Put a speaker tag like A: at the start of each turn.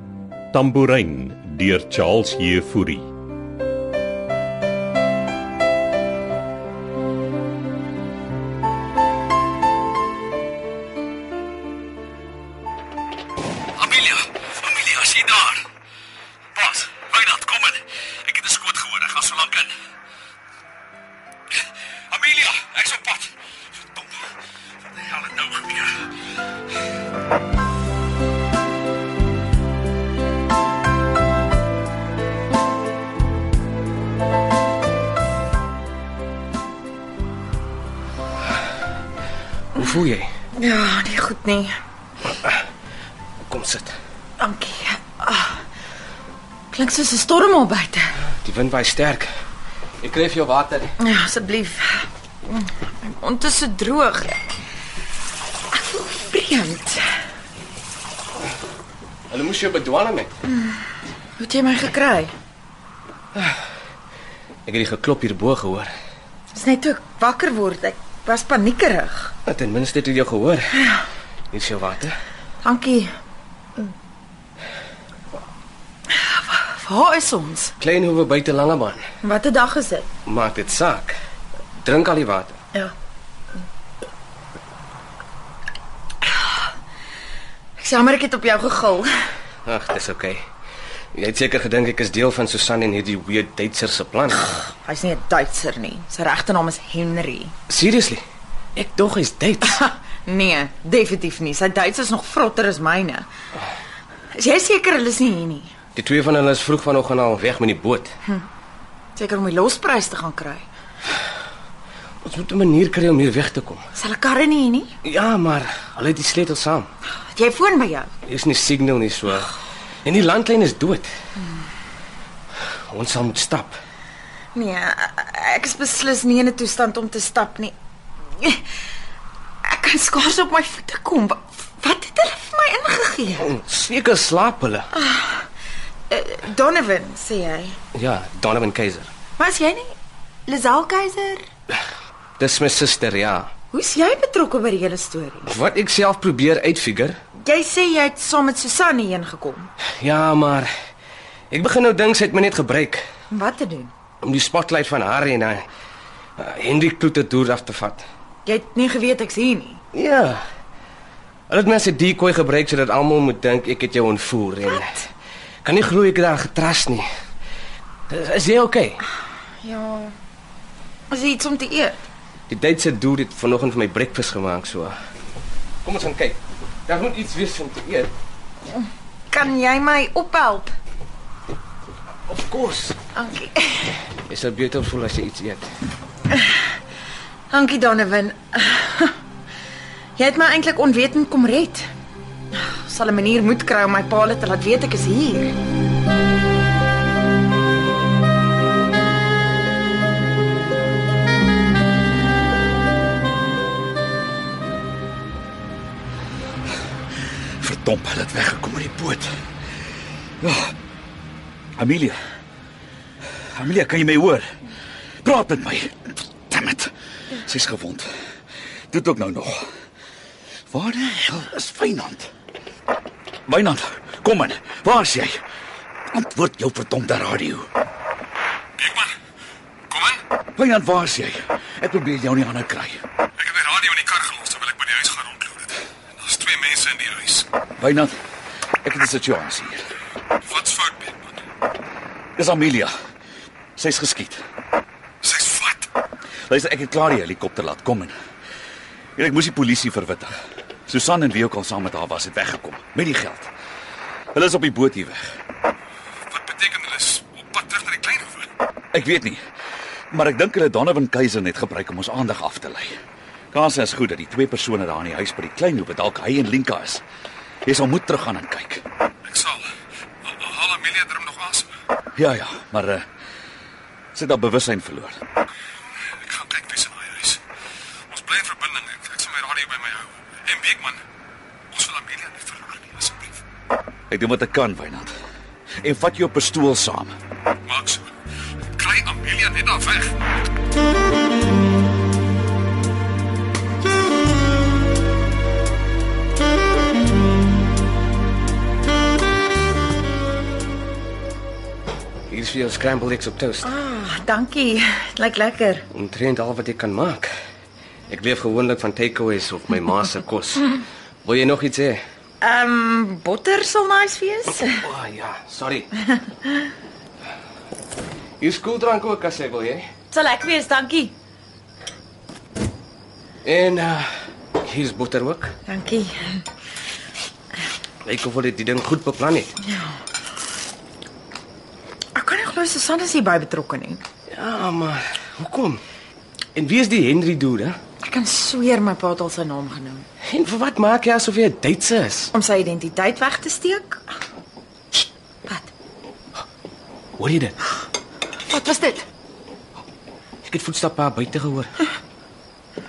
A: Tambourin deur Charles Jefouri.
B: Amelia, Amelia, as jy daar. Pas, Wynand, kom in. Ek het 'n skoot gehoor. Ek gaan so lank in. Amelia, ek's op pad. Dom. Wat die hel het nou gebeur?
C: Hoe voel jy?
D: Ja, nie goed nie.
C: Kom sit.
D: Dankie. Ah. Klink soos 'n storm op buite.
C: Die wind waai sterk. Ek kry vir jou water.
D: Ja, asseblief. Mm, My mond is so droog. Ek voel vreemd.
C: Hulle moes jou bedwelm het.
D: Hoe het jy my gekry?
C: Ek het die geklop hierbo gehoor.
D: Dis net toe ek wakker word. Ek was paniekerig.
C: Maar Ja, ten minste het hulle jou gehoor. Hier is jou water.
D: Dankie. Mm. Waar is ons?
C: Klein hoewe buite Langebaan.
D: Watter dag is dit?
C: Maak dit saak. Drink al die water.
D: Ja. Ek jammer ek het op jou gegil.
C: Ag, dis oukei. Jy het seker gedink ek is deel van Susan en hierdie weird Duitser se plan.
D: Hy's nie 'n Duitser nie. Sy regte naam is Henry.
C: Seriously? Ek dog hy's Duits.
D: nee, definitief nie. Sy Duits is nog vrotter as myne. Is jy seker hulle is nie hier nie?
C: Die twee van hulle is vroeg vanoggend al weg met die boot.
D: Seker om die losprys te gaan kry.
C: Ons moet 'n manier kry om hier weg te kom.
D: Is hulle karre nie hier nie?
C: Ja, maar hulle het die sleutel saam.
D: Het jy foon by jou?
C: Is nie signal nie so. En die landlyn is dood. Ons sal moet stap.
D: Nee, ek is beslis nie in 'n toestand om te stap nie. Ek kan skaars op my voete kom. Wa- Wat het hulle vir my ingegee?
C: Seker slaap hulle.
D: Eh, Donovan, sê jy.
C: Ja, Donovan Keiser.
D: Was jy nie Lisel Keiser?
C: Dis my suster, ja.
D: Hoe's jy betrokke by die hele storie?
C: Wat ek self probeer uitfigure.
D: Jy sê jy het saam met Susan hierheen gekom.
C: Ja, maar ek begin nou dink sy het my net gebruik
D: Om wat te doen?
C: om die spotlight van haar en haar uh, Hendrik Kloete deur af te vat.
D: Jy het nie geweet ek's hier nie.
C: Ja. Hulle het my as 'n decoy gebruik sodat almal moet dink ek het jou ontvoer en
D: Wat?
C: kan nie glo ek het haar getras nie. Is jy oukei? Okay?
D: Ja. Is dit iets om te eet?
C: Die Duitse dude het vanoggend vir my breakfast gemaak so. Kom ons gaan kyk. Daar moet iets wees om te eet.
D: Kan jy my ophelp?
C: Of course.
D: Dankie.
C: Jy sal beter voel as jy iets eet.
D: Dankie Donovan. Jy het my eintlik onwetend kom red. Ek Sal 'n manier moet kry om my paal te laat weet ek is hier.
B: Verdomp, hulle het weggekom met die boot. Ja. Amelia. Amelia, kan jy my hoor? Praat met my. Damn it. Sy's gewond. Dit ook nou nog. Waar die hel is Wynand? Wynand, kom in. Waar is jy? Antwoord jou verdomde radio.
E: Kyk maar. Kom in.
B: Wynand, waar is jy? Ek probeer jou nie aan kry.
E: Ek het die radio in die kar gelos terwyl ek by die huis gaan rondloop het. Daar's twee mense in die huis.
B: Wynand, ek het 'n situasie hier.
E: Wat's fout, Beckman?
B: Dis Amelia. Sy's geskiet.
E: Sy's vat.
B: Luister, ek het klaar die helikopter laat kom en en ek moes die polisie verwittig. Susan en wie ook al saam met haar was, het weggekom met die geld. Hulle is op die boot hier weg.
E: Wat beteken hulle is op pad terug na die klein hoeve?
B: Ek weet nie, maar ek dink hulle het Donovan Keiser net gebruik om ons aandag af te lei. Kans is goed dat die twee persone daar in die huis by die klein hoeve dalk hy en Linka is. Jy sal moet teruggaan en kyk.
E: Ek sal. Al- al- Haal Amelia drum nog asem.
B: Ja ja, maar uh, sy het haar bewussyn verloor.
E: Ek gaan kyk wie's in
F: nou
E: daai huis. Ons bly in verbinding. Ek, ek sal my radio by my hou. En Beckman, ons wil Amelia nie verloor nie, asseblief.
B: Ek doen wat ek kan, Wynand. En vat jou pistool saam.
E: Maak so. Kry Amelia net daar weg.
C: juis vir jou scrambled eggs op toast.
D: Ah, dankie. Dit lyk lekker.
C: Omtrent al wat ek kan maak. Ek leef gewoonlik van takeaways of my ma se kos. Wil jy nog iets hê?
D: Ehm um, botter sal nice wees.
C: O oh, ja, sorry. Jou skooldrank ook as jy wil hê.
D: Sal ek wees, dankie.
C: En uh, hier's botter ook.
D: Dankie.
C: Lyk of hulle die ding goed beplan het.
D: Ek kan nie glo Susan is hierby betrokke nie.
C: Ja, maar hoekom? En wie is die Henry dude? hè?
D: Ek kan sweer my pa het al sy naam genoem
C: En vir wat maak jy asof jy 'n Duitse is?
D: om sy identiteit weg te steek. Sst, Wat?
C: Hoor jy dit?
D: Wat was dit?
C: Ek het voetstappe daar buite gehoor.